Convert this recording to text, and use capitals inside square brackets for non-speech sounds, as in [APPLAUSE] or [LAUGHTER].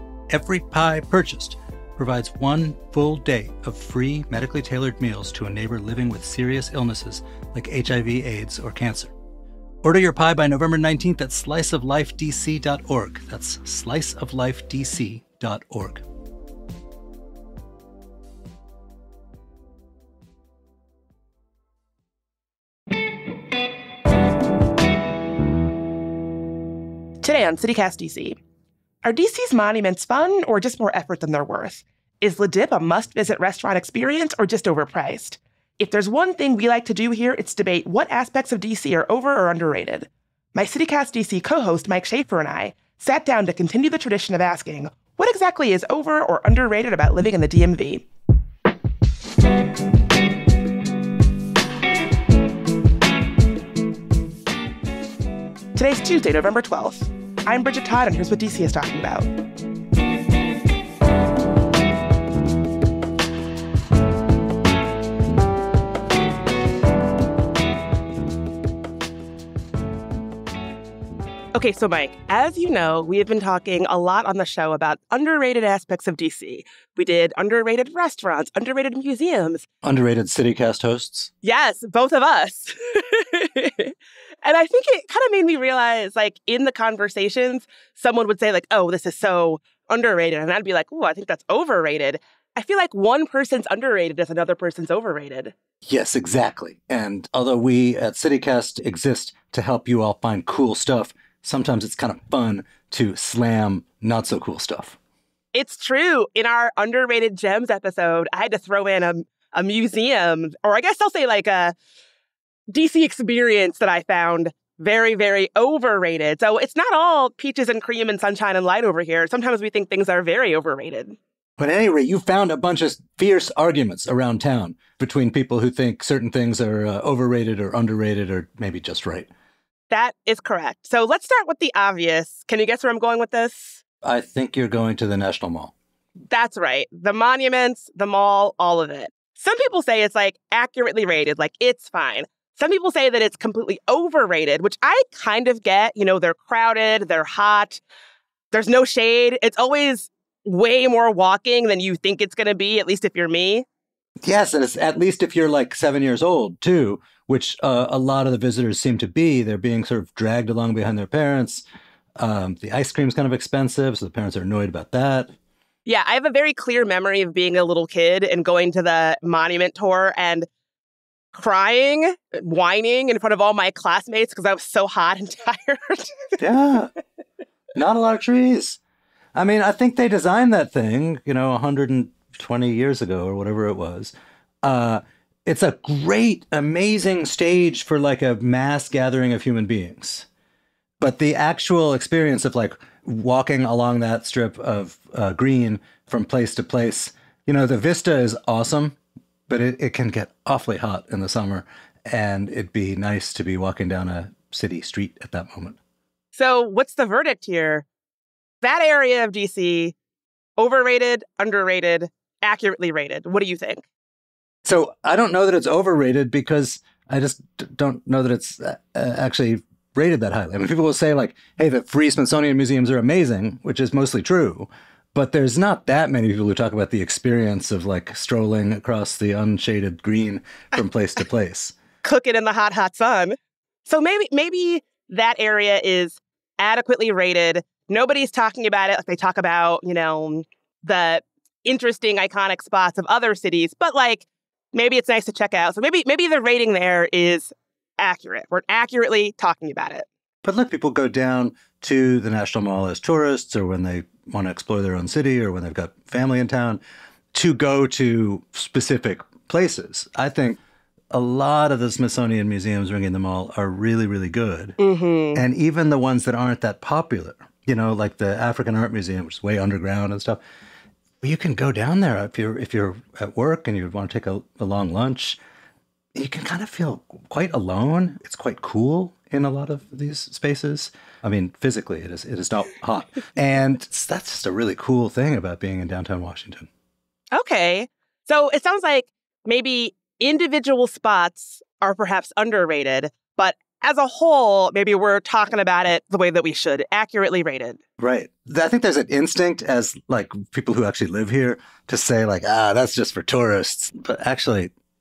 Every pie purchased provides one full day of free medically tailored meals to a neighbor living with serious illnesses like HIV, AIDS, or cancer. Order your pie by November 19th at sliceoflifedc.org. That's sliceoflifedc.org. on CityCast DC. Are DC's monuments fun or just more effort than they're worth? Is Le Dip a must visit restaurant experience or just overpriced? If there's one thing we like to do here, it's debate what aspects of DC are over or underrated. My CityCast DC co host Mike Schaefer and I sat down to continue the tradition of asking what exactly is over or underrated about living in the DMV. Today's Tuesday, November 12th. I'm Bridget Todd, and here's what DC is talking about. Okay, so Mike, as you know, we have been talking a lot on the show about underrated aspects of DC. We did underrated restaurants, underrated museums, Underrated CityCast hosts. Yes, both of us. [LAUGHS] and I think it kind of made me realize, like, in the conversations, someone would say, like, oh, this is so underrated. And I'd be like, oh, I think that's overrated. I feel like one person's underrated if another person's overrated. Yes, exactly. And although we at CityCast exist to help you all find cool stuff, sometimes it's kind of fun to slam not so cool stuff. It's true. In our underrated gems episode, I had to throw in a, a museum, or I guess I'll say like a DC experience that I found very, very overrated. So it's not all peaches and cream and sunshine and light over here. Sometimes we think things are very overrated. But at any rate, you found a bunch of fierce arguments around town between people who think certain things are uh, overrated or underrated or maybe just right. That is correct. So let's start with the obvious. Can you guess where I'm going with this? I think you're going to the National Mall. That's right. The monuments, the mall, all of it. Some people say it's like accurately rated, like it's fine. Some people say that it's completely overrated, which I kind of get. You know, they're crowded, they're hot, there's no shade. It's always way more walking than you think it's going to be, at least if you're me. Yes, and it's at least if you're like seven years old too, which uh, a lot of the visitors seem to be. They're being sort of dragged along behind their parents. Um, the ice cream's kind of expensive, so the parents are annoyed about that. Yeah, I have a very clear memory of being a little kid and going to the monument tour and crying, whining in front of all my classmates because I was so hot and [LAUGHS] tired. yeah, not a lot of trees. I mean, I think they designed that thing, you know, 120 years ago or whatever it was. Uh, it's a great, amazing stage for like a mass gathering of human beings. But the actual experience of like walking along that strip of uh, green from place to place, you know, the vista is awesome, but it, it can get awfully hot in the summer. And it'd be nice to be walking down a city street at that moment. So, what's the verdict here? That area of DC, overrated, underrated, accurately rated. What do you think? So, I don't know that it's overrated because I just don't know that it's uh, actually rated that highly. I mean, people will say, like, hey, the free Smithsonian museums are amazing, which is mostly true. But there's not that many people who talk about the experience of like strolling across the unshaded green from place to place. [LAUGHS] Cooking in the hot, hot sun. So maybe maybe that area is adequately rated. Nobody's talking about it like they talk about, you know, the interesting iconic spots of other cities, but like maybe it's nice to check out. So maybe maybe the rating there is accurate. We're accurately talking about it. But look, people go down to the National Mall as tourists or when they want to explore their own city or when they've got family in town to go to specific places. I think a lot of the Smithsonian museums ringing the mall are really, really good. Mm-hmm. And even the ones that aren't that popular, you know, like the African Art Museum, which is way underground and stuff. You can go down there if you're if you're at work and you want to take a, a long lunch. You can kind of feel quite alone. It's quite cool in a lot of these spaces. I mean, physically, it is it is not hot, and [LAUGHS] that's just a really cool thing about being in downtown Washington. Okay, So it sounds like maybe individual spots are perhaps underrated, but as a whole, maybe we're talking about it the way that we should, accurately rated. Right. I think there's an instinct as like people who actually live here to say like, ah, that's just for tourists. But actually,